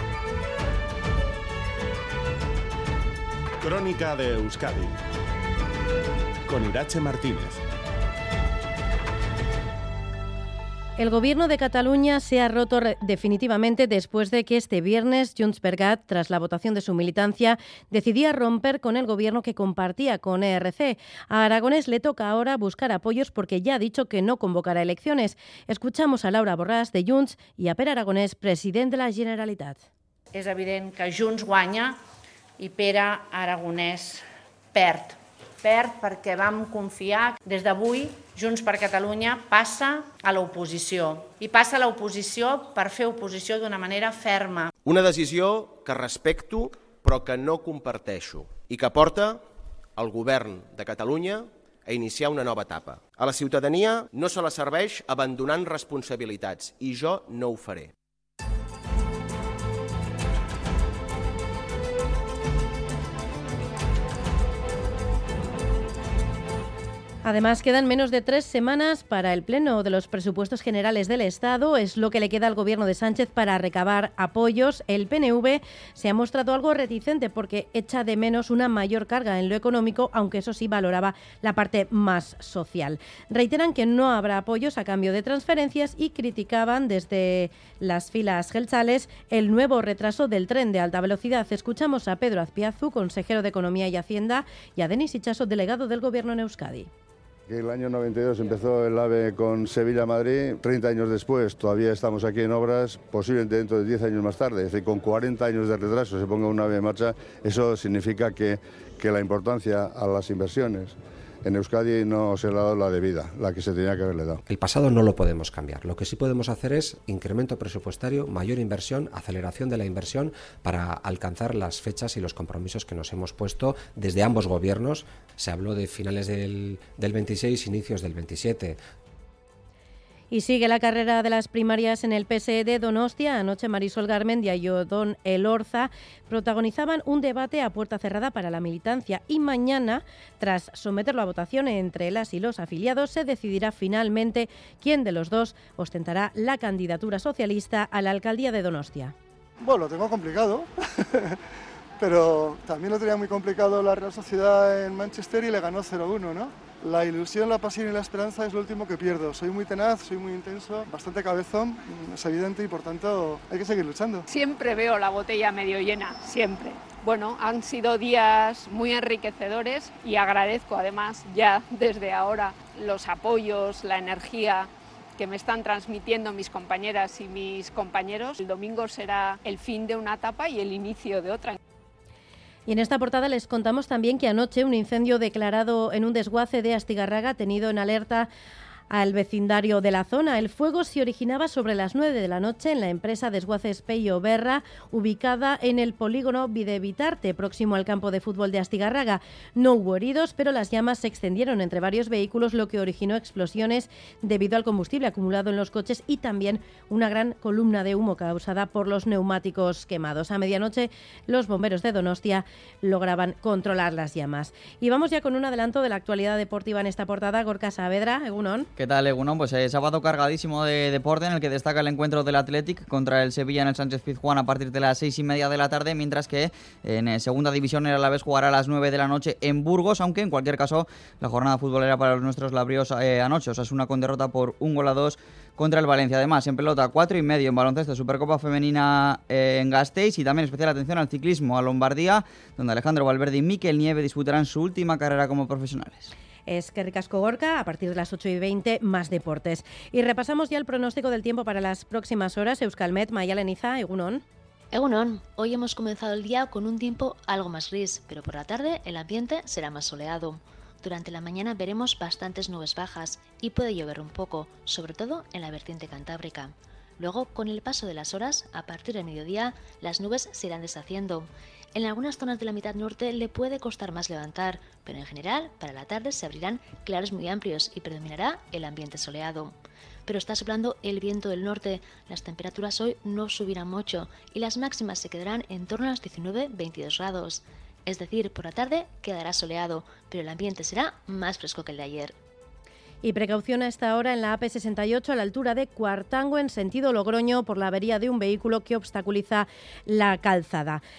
Crónica de Euskadi con Irache Martínez. El gobierno de Cataluña se ha roto definitivamente después de que este viernes Junts per Gat, tras la votación de su militancia, decidía romper con el gobierno que compartía con ERC. A Aragonés le toca ahora buscar apoyos porque ya ha dicho que no convocará elecciones. Escuchamos a Laura Borràs de Junts y a Per Aragonés, presidente de la Generalitat. És evident que Junts guanya i Pere Aragonès perd. Perd perquè vam confiar. Des d'avui, Junts per Catalunya passa a l'oposició. I passa a l'oposició per fer oposició d'una manera ferma. Una decisió que respecto però que no comparteixo i que porta el govern de Catalunya a iniciar una nova etapa. A la ciutadania no se la serveix abandonant responsabilitats i jo no ho faré. Además, quedan menos de tres semanas para el pleno de los presupuestos generales del Estado. Es lo que le queda al gobierno de Sánchez para recabar apoyos. El PNV se ha mostrado algo reticente porque echa de menos una mayor carga en lo económico, aunque eso sí valoraba la parte más social. Reiteran que no habrá apoyos a cambio de transferencias y criticaban desde las filas gelchales el nuevo retraso del tren de alta velocidad. Escuchamos a Pedro Azpiazu, consejero de Economía y Hacienda, y a Denis Ichaso, delegado del Gobierno en Euskadi. El año 92 empezó el AVE con Sevilla-Madrid, 30 años después todavía estamos aquí en obras, posiblemente dentro de 10 años más tarde, es decir, con 40 años de retraso se ponga un AVE en marcha, eso significa que, que la importancia a las inversiones en Euskadi no se le ha dado la debida, la que se tenía que haberle dado. El pasado no lo podemos cambiar. Lo que sí podemos hacer es incremento presupuestario, mayor inversión, aceleración de la inversión para alcanzar las fechas y los compromisos que nos hemos puesto desde ambos gobiernos. Se habló de finales del, del 26, inicios del 27. Y sigue la carrera de las primarias en el PSE de Donostia. Anoche Marisol Garmendia y Odón Elorza protagonizaban un debate a puerta cerrada para la militancia y mañana, tras someterlo a votación entre las y los afiliados, se decidirá finalmente quién de los dos ostentará la candidatura socialista a la alcaldía de Donostia. Bueno, lo tengo complicado. Pero también lo tenía muy complicado la Real Sociedad en Manchester y le ganó 0-1, ¿no? La ilusión, la pasión y la esperanza es lo último que pierdo. Soy muy tenaz, soy muy intenso, bastante cabezón, es evidente y por tanto hay que seguir luchando. Siempre veo la botella medio llena, siempre. Bueno, han sido días muy enriquecedores y agradezco además ya desde ahora los apoyos, la energía que me están transmitiendo mis compañeras y mis compañeros. El domingo será el fin de una etapa y el inicio de otra. Y en esta portada les contamos también que anoche un incendio declarado en un desguace de Astigarraga ha tenido en alerta al vecindario de la zona. El fuego se originaba sobre las 9 de la noche en la empresa Desguaces Peyo Berra, ubicada en el polígono Videvitarte, próximo al campo de fútbol de Astigarraga. No hubo heridos, pero las llamas se extendieron entre varios vehículos, lo que originó explosiones debido al combustible acumulado en los coches y también una gran columna de humo causada por los neumáticos quemados. A medianoche, los bomberos de Donostia lograban controlar las llamas. Y vamos ya con un adelanto de la actualidad deportiva en esta portada. Gorka Saavedra, Egunon. ¿Qué tal, Egunon? Pues eh, sábado cargadísimo de deporte en el que destaca el encuentro del Athletic contra el Sevilla en el Sánchez Pizjuán a partir de las seis y media de la tarde, mientras que en eh, segunda división era la vez jugará a las nueve de la noche en Burgos, aunque en cualquier caso la jornada futbolera para los nuestros la abrió eh, anoche, o sea, es una con derrota por un gol a dos contra el Valencia. Además, en pelota, cuatro y medio en baloncesto, Supercopa Femenina eh, en Gasteiz y también especial atención al ciclismo a Lombardía, donde Alejandro Valverde y Miquel Nieve disputarán su última carrera como profesionales. Es que Ricasco Gorka, a partir de las 8 y 20, más deportes. Y repasamos ya el pronóstico del tiempo para las próximas horas. Euskalmet, Mayaleniza, Egunon. Egunon, hoy hemos comenzado el día con un tiempo algo más gris, pero por la tarde el ambiente será más soleado. Durante la mañana veremos bastantes nubes bajas y puede llover un poco, sobre todo en la vertiente cantábrica. Luego, con el paso de las horas, a partir del mediodía, las nubes se irán deshaciendo en algunas zonas de la mitad norte le puede costar más levantar, pero en general para la tarde se abrirán claros muy amplios y predominará el ambiente soleado. Pero está soplando el viento del norte, las temperaturas hoy no subirán mucho y las máximas se quedarán en torno a los 19-22 grados. Es decir, por la tarde quedará soleado, pero el ambiente será más fresco que el de ayer. Y precaución a esta hora en la AP68 a la altura de Cuartango en sentido Logroño por la avería de un vehículo que obstaculiza la calzada.